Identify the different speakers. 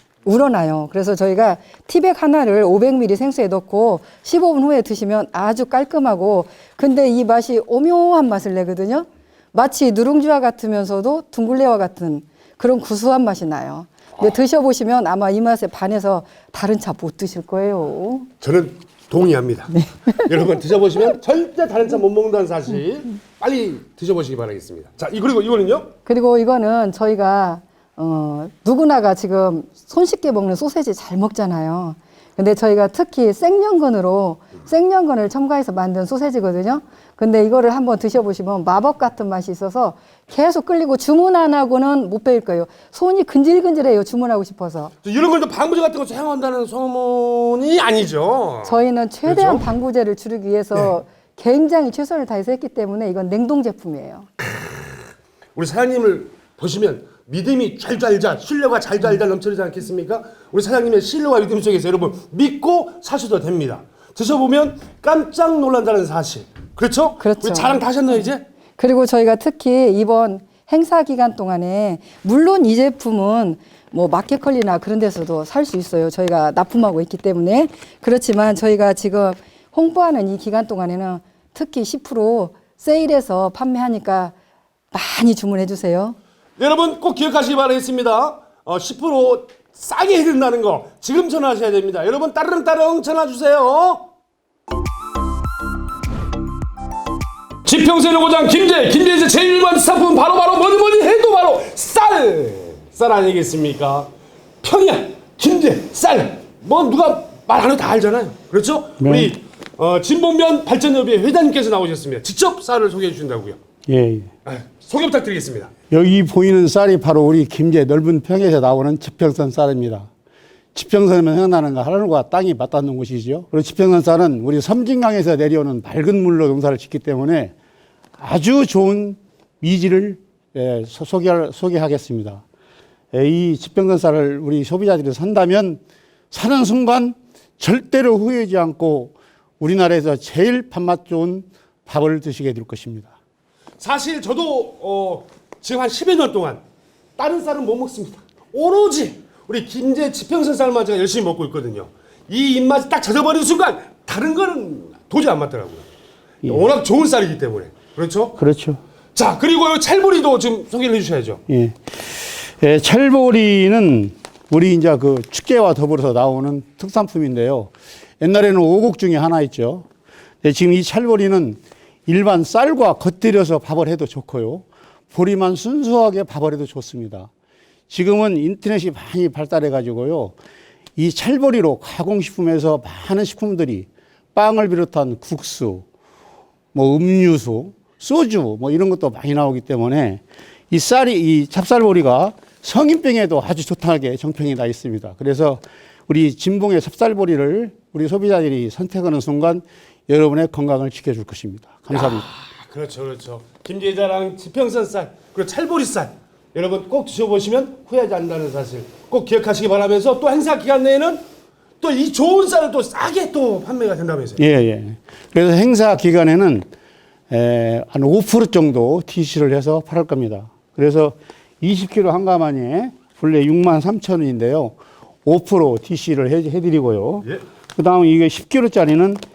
Speaker 1: 우러나요. 그래서 저희가 티백 하나를 500ml 생수에 넣고 15분 후에 드시면 아주 깔끔하고 근데 이 맛이 오묘한 맛을 내거든요. 마치 누룽지와 같으면서도 둥글레와 같은 그런 구수한 맛이 나요. 근데 드셔보시면 아마 이 맛에 반해서 다른 차 못 드실 거예요.
Speaker 2: 저는 동의합니다.
Speaker 1: 네.
Speaker 2: 여러분 드셔보시면 절대 다른 차 못 먹는다는 사실 빨리 드셔보시기 바라겠습니다. 자, 이 그리고 이거는요?
Speaker 1: 그리고 이거는 저희가 어, 누구나가 지금 손쉽게 먹는 소세지 잘 먹잖아요. 근데 저희가 특히 생연근으로 생연근을 첨가해서 만든 소세지거든요. 근데 이거를 한번 드셔보시면 마법 같은 맛이 있어서 계속 끌리고 주문 안 하고는 못 배울 거예요. 손이 근질근질해요. 주문하고 싶어서.
Speaker 2: 저 이런 걸또 방부제 같은 거 사용한다는 소문이 아니죠.
Speaker 1: 저희는 최대한
Speaker 2: 그렇죠?
Speaker 1: 방부제를 줄이기 위해서 굉장히 최선을 다해서 했기 때문에 이건 냉동 제품이에요.
Speaker 2: 우리 사장님을 보시면 믿음이 잘잘잘 신뢰가 잘잘잘 넘쳐나지 않겠습니까? 우리 사장님의 신뢰와 믿음 속에서 여러분 믿고 사셔도 됩니다. 드셔보면 깜짝 놀란다는 사실. 그렇죠?
Speaker 1: 그렇죠.
Speaker 2: 우리 자랑 다 하셨나요 이제?
Speaker 1: 그리고 저희가 특히 이번 행사 기간 동안에 물론 이 제품은 뭐 마켓컬리나 그런 데서도 살 수 있어요. 저희가 납품하고 있기 때문에 그렇지만 저희가 지금 홍보하는 이 기간 동안에는 특히 10% 세일해서 판매하니까 많이 주문해 주세요.
Speaker 2: 여러분 꼭 기억하시기 바라겠습니다. 어, 10% 싸게 해준다는 거 지금 전화하셔야 됩니다. 여러분 따르릉 따르릉 전화 주세요. 지평세의 고장 김제 김제에서 제일 일반 상품 바로 바로 뭐니 뭐니 해도 바로 쌀! 쌀 아니겠습니까? 평양 김제 쌀 뭐 누가 말 안 해도 다 알잖아요. 그렇죠? 우리 어, 진봉면 발전협의회 회장님께서 나오셨습니다. 직접 쌀을 소개해 주신다고요.
Speaker 3: 예. 예.
Speaker 2: 아, 소개 부탁드리겠습니다.
Speaker 3: 여기 보이는 쌀이 바로 우리 김제 넓은 평에서 나오는 지평선 쌀입니다. 지평선이면 생각나는 거 하늘과 땅이 맞닿는 곳이죠. 그리고 지평선 쌀은 우리 섬진강에서 내려오는 맑은 물로 농사를 짓기 때문에 아주 좋은 미지를 예, 소- 소개할, 소개하겠습니다. 예, 이 지평선 쌀을 우리 소비자들이 산다면 사는 순간 절대로 후회하지 않고 우리나라에서 제일 밥맛 좋은 밥을 드시게 될 것입니다.
Speaker 2: 사실 저도 어, 지금 한 10여 년 동안 다른 쌀은 못 먹습니다. 오로지 우리 김제 지평선 쌀만 제가 열심히 먹고 있거든요. 이 입맛이 딱 젖어버리는 순간 다른 거는 도저히 안 맞더라고요. 워낙 좋은 쌀이기 때문에. 그렇죠?
Speaker 3: 그렇죠.
Speaker 2: 자, 그리고 이 찰보리도 좀 소개를 해주셔야죠.
Speaker 3: 예. 예, 찰보리는 우리 이제 그 축제와 더불어서 나오는 특산품인데요. 옛날에는 오곡 중에 하나였죠. 예, 지금 이 찰보리는 일반 쌀과 겉들여서 밥을 해도 좋고요. 보리만 순수하게 밥을 해도 좋습니다. 지금은 인터넷이 많이 발달해 가지고요. 이 찰보리로 가공식품에서 많은 식품들이 빵을 비롯한 국수, 뭐 음료수, 소주 뭐 이런 것도 많이 나오기 때문에 이 쌀이 이 찹쌀보리가 성인병에도 아주 좋다게 정평이 나 있습니다. 그래서 우리 진봉의 찹쌀보리를 우리 소비자들이 선택하는 순간 여러분의 건강을 지켜줄 것입니다. 감사합니다.
Speaker 2: 그렇죠, 그렇죠. 김제자랑 지평선 쌀 그리고 찰보리 쌀 여러분 꼭 드셔보시면 후회하지 않는다는 사실 꼭 기억하시기 바라면서 또 행사 기간 내에는 또 이 좋은 쌀을 또 싸게 또 판매가 된다면서요.
Speaker 3: 예, 예. 그래서 행사 기간에는 에, 한 5% 정도 TC를 해서 팔을 겁니다. 그래서 20kg 한 가마니에 본래 6만 3천 원인데요. 5% TC를 해, 해드리고요.
Speaker 2: 예.
Speaker 3: 그 다음 이게 10kg짜리는